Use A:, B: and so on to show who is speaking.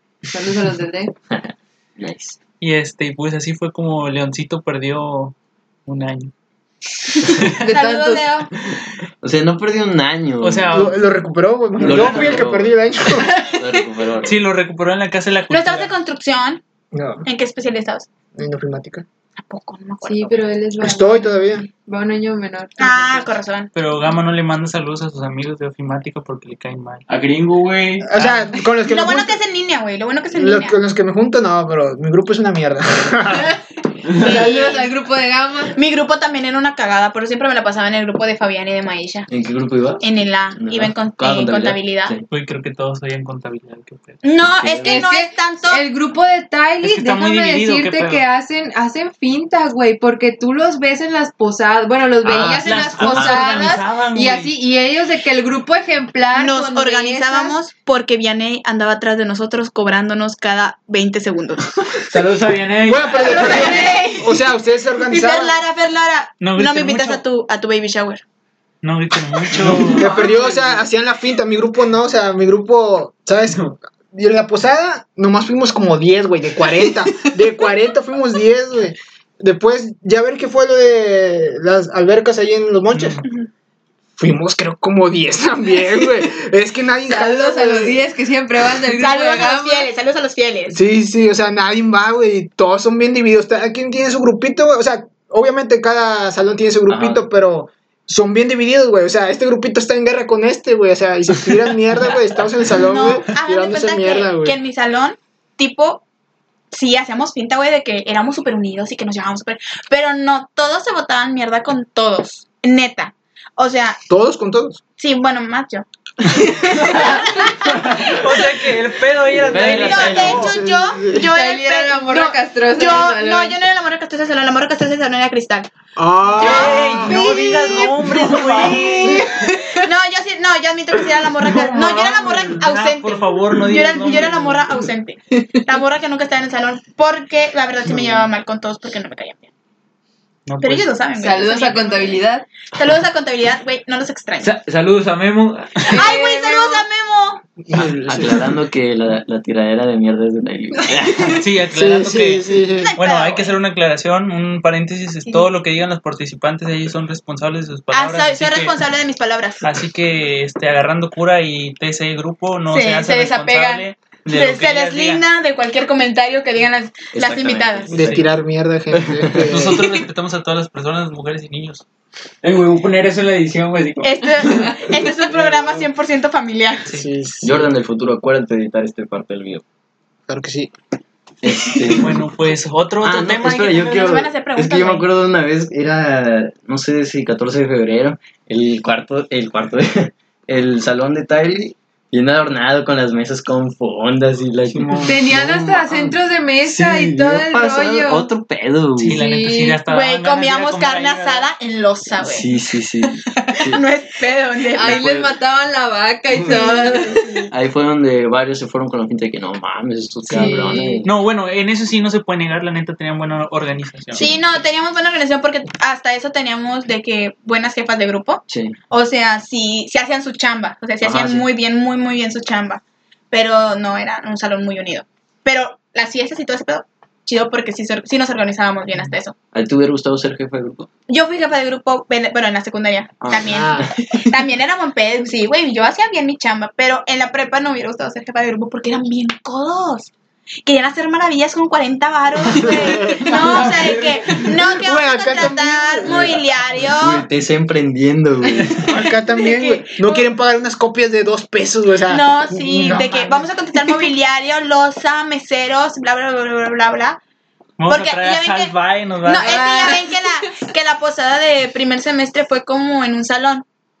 A: Saludos a los del D.
B: Nice.
C: Y este, y pues así fue como Leoncito perdió un año.
A: De
D: Saludos,
A: tantos.
D: Leo.
B: O sea, no perdí un año.
C: O sea,
E: Lo, lo recuperó, güey.
B: Lo
E: Yo fui el que
B: recuperó.
E: perdí el año.
B: Lo recuperó.
C: sí, lo recuperó en la casa de la
D: ¿No
C: cultura.
D: estabas de construcción?
E: No,
D: ¿En qué especializabas?
E: en ofimática.
D: Tampoco, no me acuerdo.
A: Sí, pero él es va,
E: Estoy todavía.
A: va un año menor.
D: Ah, corazón.
C: Pero Gama no le manda saludos a sus amigos de Ofimática porque le caen mal.
F: A gringo, güey.
E: O
C: Ah.
E: sea, con los que
D: Lo
E: me
D: bueno
E: junto-
D: que es en línea, güey. Lo bueno que es en
E: los-
D: línea.
E: con los que me junto, no, pero mi grupo es una mierda.
A: Saludos al grupo de Gama.
D: Mi grupo también era una cagada, pero siempre me la pasaba en el grupo de Fabián y de Maisha.
B: ¿En qué grupo iba?
D: En el A, iba en, con-
B: Ah,
D: en contabilidad.
B: Sí.
C: Güey, creo que todos oyen contabilidad. qué pedo.
D: No, es que
A: Es
D: no
A: que
D: es tanto.
A: El grupo de Tyler,
C: Es que está muy
A: déjame
C: dividido, ¿qué
A: decirte
C: pedo?
A: que hacen, hacen fintas, güey, porque tú los ves en las posadas. Bueno, los veías en las
C: ah,
A: posadas.
C: organizaban,
A: Y
C: güey.
A: así, y ellos de que el grupo ejemplar.
D: Nos
A: con
D: organizábamos porque Vianey andaba atrás de nosotros cobrándonos cada 20 segundos.
F: Saludos a Vianey.
E: Bueno, pero de- O sea, ustedes se
D: Y Fer
E: organizaron.
D: Lara, Fer Lara,
C: No
D: no,
C: griten
D: me invitas
C: mucho.
D: a tu, a tu baby shower.
C: No griten mucho.
E: Me perdió, o sea, hacían la finta. Mi grupo no, o sea, mi grupo, ¿sabes? Y en la posada nomás fuimos como 10, güey, de 40. De 40 fuimos 10, güey. Después, ya ver qué fue lo de las albercas ahí en los monches. Fuimos, creo, como 10 también, güey. Es que nadie.
A: esas. Saludos a los
E: güey.
A: 10 que siempre van del grupo de
D: Saludos a los
A: Gama.
D: fieles, saludos a los fieles.
E: Sí, sí, o sea, nadie va, güey. Todos son bien divididos. Cada quien tiene su grupito, güey. O sea, obviamente cada salón tiene su grupito,
B: Ajá.
E: pero son bien divididos, güey. O sea, este grupito está en guerra con este, güey. O sea, y se tiran mierda, güey. Estamos en el salón,
D: No,
E: güey,
D: hagan de
E: tirándose
D: cuenta
E: mierda,
D: que,
E: güey.
D: que en mi salón, tipo, sí, hacíamos pinta, güey, de que éramos súper unidos y que nos llevábamos súper... Pero no, todos se botaban mierda con todos, neta. O sea,
E: Todos con todos.
D: sí, bueno, más yo.
C: o sea que el pedo ahí era
B: El pedo
C: de
B: era
C: ella.
D: No, de
E: no,
D: hecho,
E: sí,
D: yo,
E: sí.
D: yo era el
A: Tyler era
D: pe-
A: la morra
D: no,
A: castrosa
D: Yo,
A: del
D: no,
A: salón.
D: yo no era la morra castrosa del salón, la morra castrosa del salón era cristal.
E: ¡Ah!
C: Ey, no digas nombres, güey.
D: No, yo sí, no, yo admito que sí era la morra. que- No, yo era la morra ausente.
C: Ah, por favor, no
D: yo,
C: digas
D: era, yo era la
C: nombres.
D: morra ausente. La morra que nunca estaba en el salón. Porque la verdad sí me llevaba mal con todos porque no me caían bien.
C: No,
D: Pero
C: pues,
D: ellos lo saben, güey.
A: Saludos
D: Saben
A: a
D: que-
A: contabilidad.
D: Saludos a contabilidad, güey. No los extraño.
F: Sa- saludos a Memo.
D: ¡Ay, güey! ¡Saludos a Memo!
B: Ah, aclarando que la, la tiradera de mierda es de Naili.
C: Sí,
E: Sí,
C: aclarando que
E: sí, sí, sí.
C: Bueno,
D: Pero,
C: hay que hacer una aclaración, un paréntesis, es
D: Sí.
C: todo lo que digan los participantes, ellos son responsables de sus
D: Ah,
C: palabras.
D: soy,
C: así
D: soy
C: que-
D: responsable de mis palabras.
C: Así que, este, agarrando cura y TC grupo, no
D: Sí,
C: se hace
D: se desapegan.
C: responsable de lo
D: Se,
C: que
D: se
C: ellas digan.
D: deslinda de cualquier comentario que digan las, las
B: Exactamente.
D: invitadas.
E: De tirar mierda, gente.
C: Pues Nosotros respetamos a todas las personas, mujeres y niños.
F: Eh, güey, voy a poner eso en la edición, güey. así como-
D: Este, este es un programa 100% familiar.
E: Sí, sí.
B: Jordan del futuro, acuérdate de editar este parte del video.
E: Claro que sí.
B: Este,
C: Bueno, pues otro,
B: Ah,
C: otro
B: no,
C: tema. hay
B: espera,
C: que
B: yo
C: tener-
B: quiero-
D: van a hacer preguntas,
B: es que yo me
D: güey.
B: acuerdo de una vez, era, no sé si 14 de febrero, el cuarto, el cuarto, el salón de Tyler, bien adornado con las mesas con fondas y la...
F: Simón.
A: Tenían
F: No,
A: hasta
F: mames.
A: centros de mesa
B: Sí,
A: y todo
B: había
A: el
B: pasado
A: rollo.
B: Otro pedo,
C: Sí, la
B: güey.
C: neta, sí,
A: Sí.
C: ya está.
D: Güey, comíamos carne asada en losa, güey.
B: Sí, sí, sí.
D: No es pedo, neta.
A: Ahí les
B: Pues-
A: mataban la vaca y todo.
B: Ahí fue donde varios se fueron con la gente de que no mames, estos
A: Sí.
B: cabrones.
C: No, bueno, en eso sí no se puede negar, la neta, tenían buena organización.
D: Sí, no, teníamos buena relación porque hasta eso teníamos de que buenas jefas de grupo.
B: Sí.
D: O sea, sí, sí hacían su chamba. O sea, sí
B: Ajá,
D: hacían
B: sí.
D: muy bien, muy, muy bien su chamba. Pero no era un salón muy unido. Pero las fiestas y todo ese pedo, chido porque sí, se- sí nos organizábamos bien hasta eso.
B: ¿A ti te hubiera gustado ser jefe de grupo?
D: Yo fui jefa de grupo, ven- bueno, en la secundaria
B: Ah.
D: también.
E: Ah,
D: También era buen pedo, sí, güey, yo hacía bien mi chamba, pero en la prepa no me hubiera gustado ser jefa de grupo porque eran bien codos. Querían hacer maravillas con 40 varos, güey. No, o sea, de que, no, que
E: Güey,
D: vamos a
E: acá
D: contratar
E: también,
D: mobiliario.
B: Güey, te está emprendiendo, güey.
E: acá también, güey. No quieren pagar unas copias de dos pesos, güey. O sea,
D: No, sí,
E: no
D: de que
E: mames.
D: vamos a contratar mobiliario, loza, meseros, bla, bla, bla, bla, bla, bla, bla.
C: Vamos
D: porque
C: a traer
D: ya
C: a
D: ven que-
C: Salva y nos va
D: No,
C: a...
D: es que ya ven que la, que la posada de primer semestre fue como en un salón.